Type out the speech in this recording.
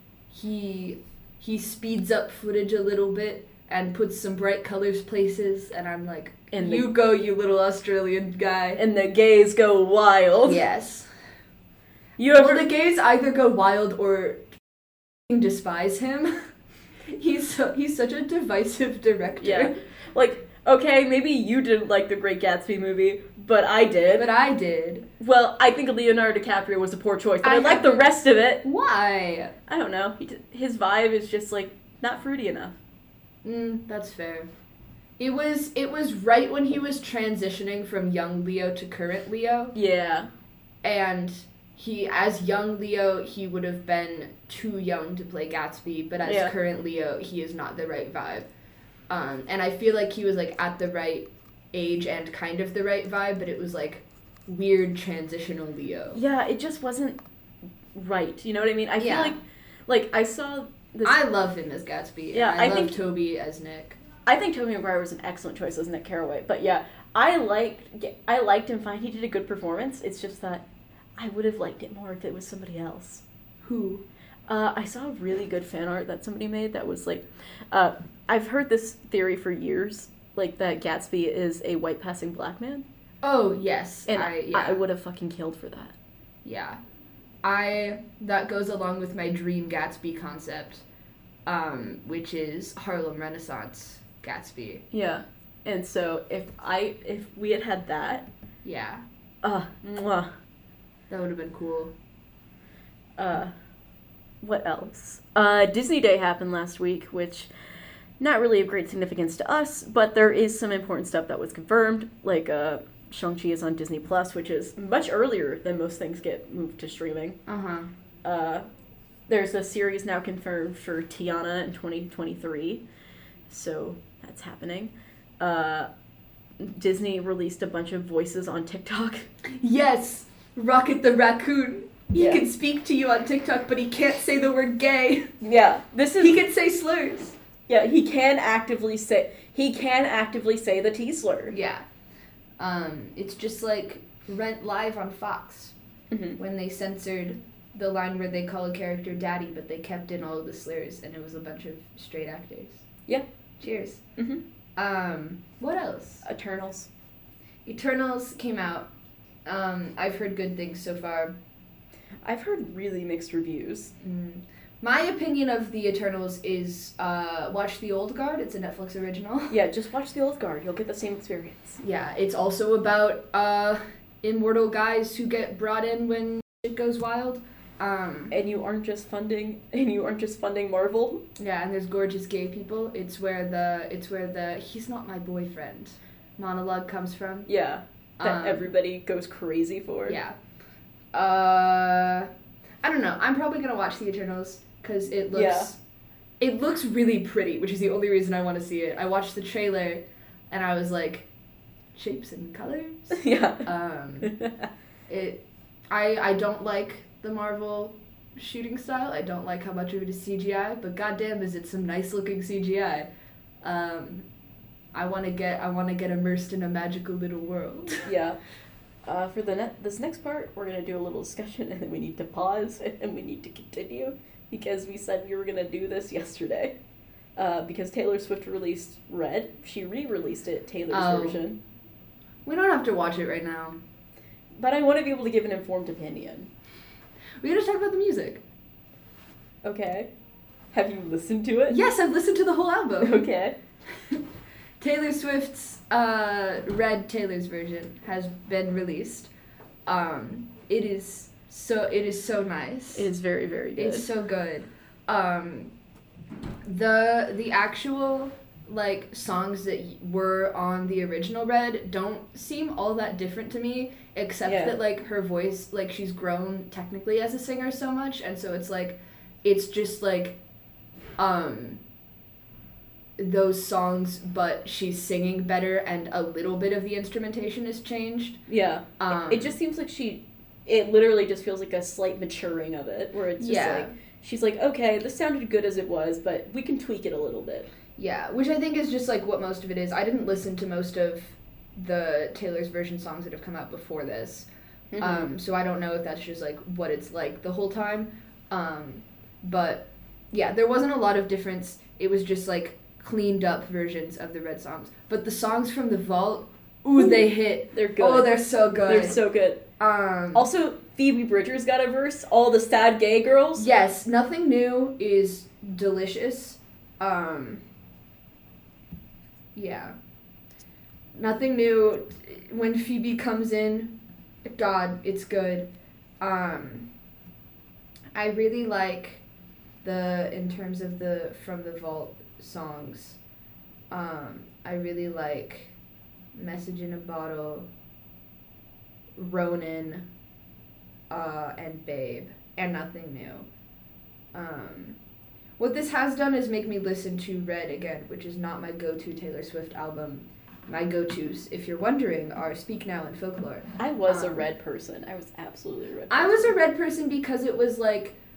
He he speeds up footage a little bit and puts some bright colors places, and I'm like, And the- you go, you little Australian guy. And the gays go wild. yes. You Well, ever? the gays either go wild or despise him. he's so, he's such a divisive director. Yeah. Like, okay, maybe you didn't like the Great Gatsby movie, but I did. But I did. Well, I think Leonardo DiCaprio was a poor choice, but I, I- like the rest of it. Why? I don't know. He d- his vibe is just like not fruity enough. Mm, that's fair. It was it was right when he was transitioning from young Leo to current Leo, Yeah. and he as young Leo he would have been too young to play Gatsby, but as Yeah. current Leo he is not the right vibe. Um, and I feel like he was like at the right age and kind of the right vibe, but it was like weird transitional Leo. Yeah, it just wasn't right. You know what I mean? I Yeah. feel like like I saw this I, I love him as Gatsby. Yeah, and I, I love think- Toby as Nick. think Toby McGuire was an excellent choice as Nick Carraway, but yeah, I liked I liked him fine. He did a good performance. It's just that I would have liked it more if it was somebody else. Who? Uh, I saw a really good fan art that somebody made that was like, uh, I've heard this theory for years, like that Gatsby is a white passing black man, Oh yes, and I, I, yeah. I would have fucking killed for that. Yeah. I that goes along with my dream Gatsby concept, um, which is Harlem Renaissance Gatsby. Yeah, and so if I if we had had that, Yeah. uh, mwah, That would have been cool. uh, what else? Uh, Disney Day happened last week, which not really of great significance to us, but there is some important stuff that was confirmed, like uh. Shang-Chi is on Disney Plus, which is much earlier than most things get moved to streaming. Uh-huh. uh, there's a series now confirmed for Tiana in 2023, so that's happening. Uh, Disney released a bunch of voices on TikTok. Yes! Rocket the raccoon. He Yeah. can speak to you on TikTok, but he can't say the word gay. Yeah, this is He can say slurs. yeah he can actively say he can actively say the T slur. Yeah. Um, it's just like Rent Live on Fox Mm-hmm. when they censored the line where they call a character daddy, but they kept in all of the slurs, and it was a bunch of straight actors. Yeah. Cheers. Mm-hmm. Um, what else? Eternals. Eternals came out. Um, I've heard good things so far. I've heard really mixed reviews. Mm. My opinion of the Eternals is uh, watch The Old Guard. It's a Netflix original. Yeah, just watch The Old Guard. You'll get the same experience. Yeah, it's also about uh, immortal guys who get brought in when it goes wild. Um, And you aren't just funding. And you aren't just funding Marvel. yeah, and there's gorgeous gay people. It's where the it's where the he's not my boyfriend monologue comes from. Yeah, that Um, everybody goes crazy for. Yeah. Uh, I don't know. I'm probably gonna watch The Eternals because it looks, Yeah. it looks really pretty, which is the only reason I want to see it. I watched the trailer, and I was like, shapes and colors. yeah. um, it, I I don't like the Marvel shooting style. I don't like how much of it is CGI, but goddamn, is it some nice looking CGI. Um, I want to get I want to get immersed in a magical little world. yeah. Uh, for the ne- this next part, we're gonna do a little discussion, and then we need to pause, and then we need to continue because we said we were gonna do this yesterday. Uh, because Taylor Swift released Red, she re-released it Taylor's Oh. version. We don't have to watch it right now. But I want to be able to give an informed opinion. We gotta talk about the music. Okay. Have you listened to it? Yes, I've listened to the whole album. Okay. Taylor Swift's uh, Red Taylor's version has been released. Um, it is so it is so nice. is very very It's so good. Um, the the actual like songs that y- were on the original Red don't seem all that different to me, except Yeah. that like her voice, like she's grown technically as a singer so much, and so it's like, it's just like, um, those songs, but she's singing better, and a little bit of the instrumentation is changed. Yeah. Um, it just seems like she it literally just feels like a slight maturing of it where it's just Yeah. like she's like okay this sounded good as it was but we can tweak it a little bit Yeah, which I think is just like what most of it is. I didn't listen to most of the Taylor's version songs that have come out before this, Mm-hmm. um, so I don't know if that's just like what it's like the whole time. Um, but yeah, there wasn't a lot of difference. It was just like cleaned up versions of the red songs. But the songs from the vault, ooh, Ooh, they hit. they're good Oh, they're so good. They're so good um, also phoebe bridgers got a verse all the sad gay girls Yes, nothing new is delicious. Um, yeah. Nothing new. When Phoebe comes in, God, it's good. Um, I really like the, in terms of the From the Vault songs, um, I really like Message in a Bottle, Ronin, uh, and Babe and nothing new. Um, what this has done is make me listen to Red again, which is not my go-to Taylor Swift album. My go-tos, if you're wondering, are Speak Now and Folklore. i was a Um, red person i was absolutely a red I was a Red person because it was like